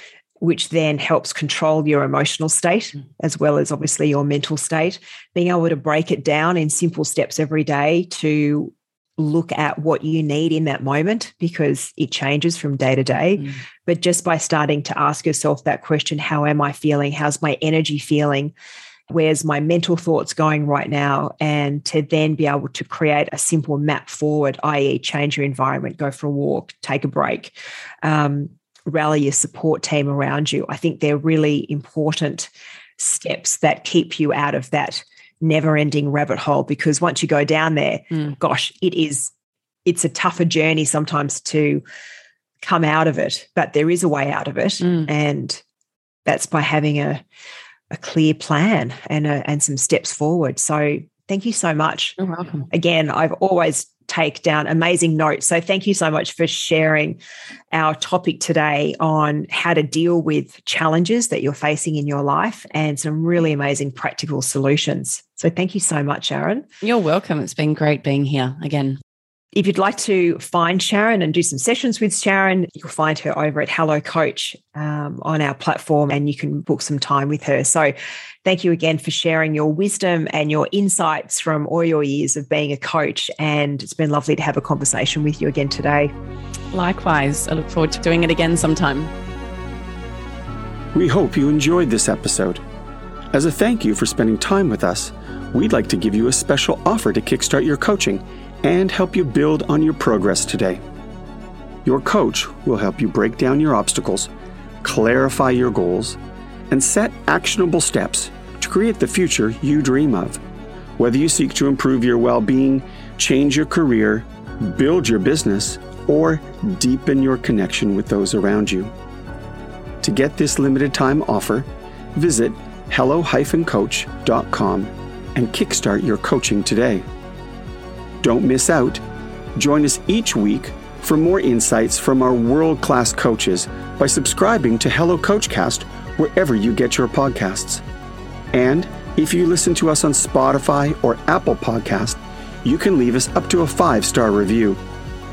which then helps control your emotional state mm. as well as obviously your mental state. Being able to break it down in simple steps every day to look at what you need in that moment because it changes from day to day. Mm. But just by starting to ask yourself that question, how am I feeling? How's my energy feeling? where's my mental thoughts going right now, and to then be able to create a simple map forward, i.e., change your environment, go for a walk, take a break, um, rally your support team around you. I think they're really important steps that keep you out of that never ending rabbit hole because once you go down there, mm. gosh, it is it's a tougher journey sometimes to come out of it, but there is a way out of it. Mm. And that's by having a, a clear plan and, a, and some steps forward. So thank you so much. You're welcome. Again, I've always take down amazing notes. So thank you so much for sharing our topic today on how to deal with challenges that you're facing in your life and some really amazing practical solutions. So thank you so much, Sharon. You're welcome. It's been great being here again. If you'd like to find Sharon and do some sessions with Sharon, you'll find her over at Hello Coach um, on our platform and you can book some time with her. So, thank you again for sharing your wisdom and your insights from all your years of being a coach. And it's been lovely to have a conversation with you again today. Likewise, I look forward to doing it again sometime. We hope you enjoyed this episode. As a thank you for spending time with us, we'd like to give you a special offer to kickstart your coaching and help you build on your progress today. Your coach will help you break down your obstacles, clarify your goals, and set actionable steps to create the future you dream of. Whether you seek to improve your well being, change your career, build your business, or deepen your connection with those around you. To get this limited time offer, visit hello-coach.com and kickstart your coaching today. Don't miss out. Join us each week for more insights from our world class coaches by subscribing to Hello Coachcast wherever you get your podcasts. And if you listen to us on Spotify or Apple Podcast, you can leave us up to a five star review.